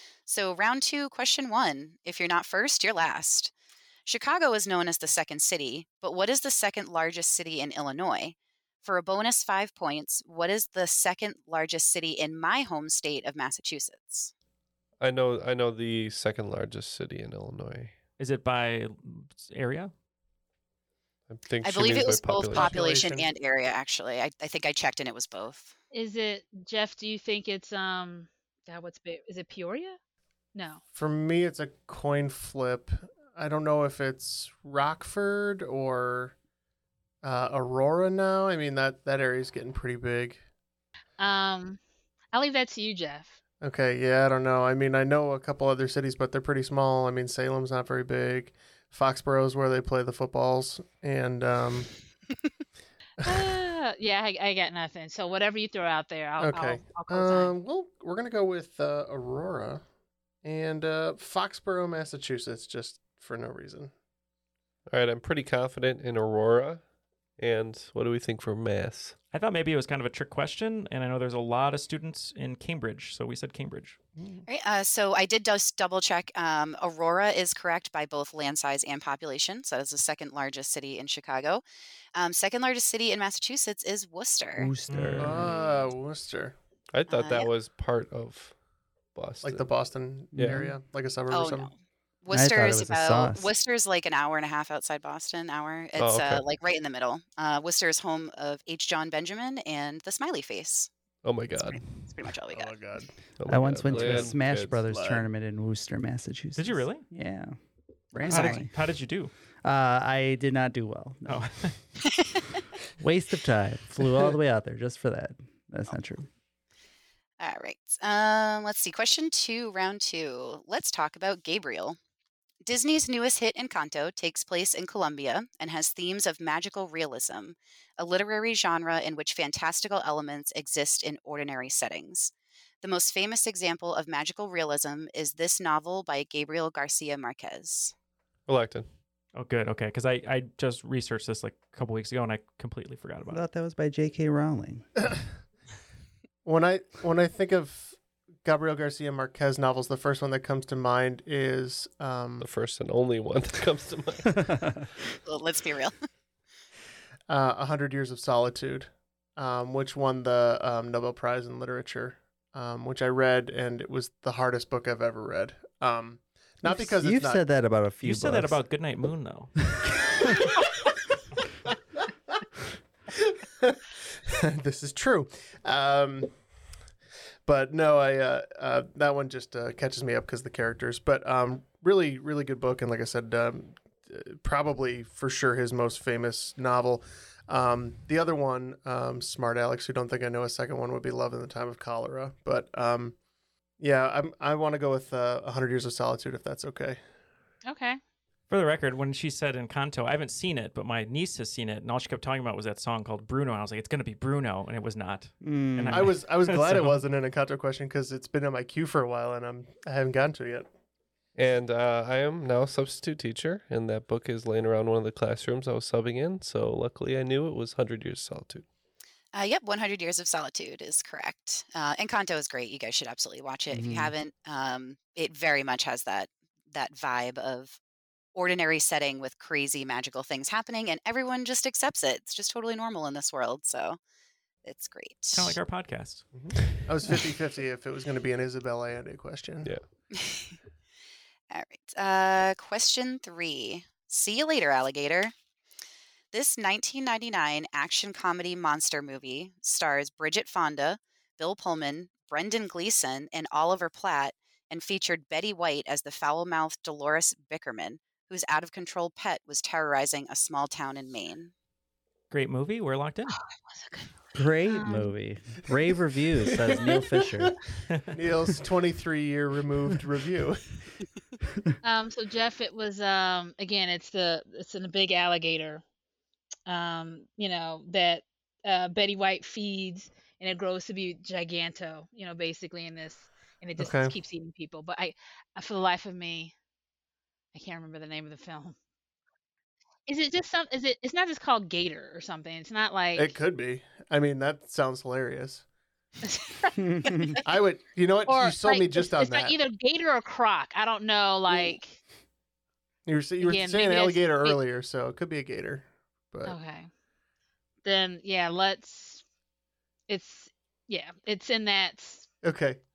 So, round two, question one. If you're not first, you're last. Chicago is known as the second city, but what is the second largest city in Illinois? For a bonus five points, what is the second largest city in my home state of Massachusetts? I know. I know the second largest city in Illinois. Is it by area? I think. I she believe means it by was both population, population. and area, actually. I, I think I checked and it was both. Is it Jeff? Do you think it's um? God, what's big? Is it Peoria? No. For me, it's a coin flip. I don't know if it's Rockford or uh, Aurora now. I mean that that area's getting pretty big. Um, I'll leave that to you, Jeff. Okay, yeah, I don't know. I mean, I know a couple other cities, but they're pretty small. I mean, Salem's not very big. Foxborough is where they play the footballs, and um, Uh, yeah, I, I got nothing. So whatever you throw out there, I'll. okay, I'll, I'll um, well, we're gonna go with uh, Aurora and uh, Foxborough, Massachusetts, just for no reason. All right. I'm pretty confident in Aurora. And what do we think for mass? I thought maybe it was kind of a trick question, and I know there's a lot of students in Cambridge, so we said Cambridge. All right, uh, so I did just double check. Um, Aurora is correct by both land size and population. So that is the second largest city in Chicago. Um, second largest city in Massachusetts is Mm. Worcester. Ah, Mm. Worcester, I thought Uh, that yeah. was part of Boston. like the Boston Yeah. area, like a suburb Oh, or something. Worcester it is was a about sauce. Oh, Worcester is like an hour and a half outside Boston. Hour. It's okay. uh, like right in the middle. Uh, Worcester is home of H. John Benjamin and the Smiley Face. Oh my god. That's pretty much all we got. Oh god. I once went to a Land Smash kids, Brothers land. tournament in Worcester, Massachusetts. Did you really? Yeah. How did, Randomly. you, how did you do? Oh. Uh, I did not do well. No. Waste of time. Flew all the way out there just for that. That's not true. All right. Um, let's see. Question two, round two. Let's talk about Gabriel. Disney's newest hit, Encanto, takes place in Colombia and has themes of magical realism, a literary genre in which fantastical elements exist in ordinary settings. The most famous example of magical realism is this novel by Gabriel Garcia Marquez. Reluctant. Oh, good. Okay, because I, I just researched this like a couple weeks ago and I completely forgot I about it. thought that was by J.K. Rowling. When I when I think of Gabriel Garcia Marquez novels, the first one that comes to mind is um, the first and only one that comes to mind. Well, let's be real. uh, A Hundred Years of Solitude, um, which won the um, Nobel Prize in Literature, um, which I read, and it was the hardest book I've ever read. Um, not You've- because it's you've not- said that about a few. You said that books. about Goodnight Moon though. this is true. Um, but no, I uh, uh, that one just uh, catches me up because the characters. But um, really, really good book, and like I said, um, uh, probably for sure his most famous novel. Um, the other one, um, Smart Alex, who don't think I know a second one, would be Love in the Time of Cholera. But um, yeah, I'm, I want to go with uh, 100 Years of Solitude if that's okay. Okay. For the record, when she said Encanto, I haven't seen it, but my niece has seen it, and all she kept talking about was that song called Bruno. And I was like, it's gonna be Bruno, and it was not. And I was I was glad it so- wasn't an Encanto question because it's been in my queue for a while and I'm I haven't gotten to it yet. And uh, I am now a substitute teacher, and that book is laying around one of the classrooms I was subbing in. So luckily, I knew it was Hundred Years of Solitude. Uh, yep, 100 Years of Solitude is correct. Uh, Encanto is great. You guys should absolutely watch it if Mm-hmm. Mhm. you haven't. Um, it very much has that that vibe of ordinary setting with crazy magical things happening, and everyone just accepts it. It's just totally normal in this world, so it's great. Kind of like our podcast. Mm-hmm. Mm-hmm. I was 50-50 if it was going to be an Isabella Allende question. Yeah. All right. Uh, question three. See you later, alligator. This 1999 action comedy monster movie stars Bridget Fonda, Bill Pullman, Brendan Gleeson, and Oliver Platt, and featured Betty White as the foul mouthed Dolores Bickerman, whose out of control pet was terrorizing a small town in Maine. Great movie. We're locked in. Great movie. Rave reviews says Neil Fisher. Neil's 23 year removed review. Um, so Jeff, it was um again, it's the it's in a big alligator, um, you know that uh, Betty White feeds, and it grows to be giganto, you know, basically in this, and it just Okay. keeps eating people. But I, I, for the life of me, I can't remember the name of the film. Is it just some? Is it? It's not just called Gator or something. It's not like It could be. I mean, that sounds hilarious. I would, you know what? Or you sold like, me just it's, on it's that. not either Gator or Croc. I don't know. Like you were, sa- you were Again, saying maybe Oh. that's- alligator wait. earlier, so it could be a gator. But Okay. Then yeah, let's. It's yeah, it's in that s- okay.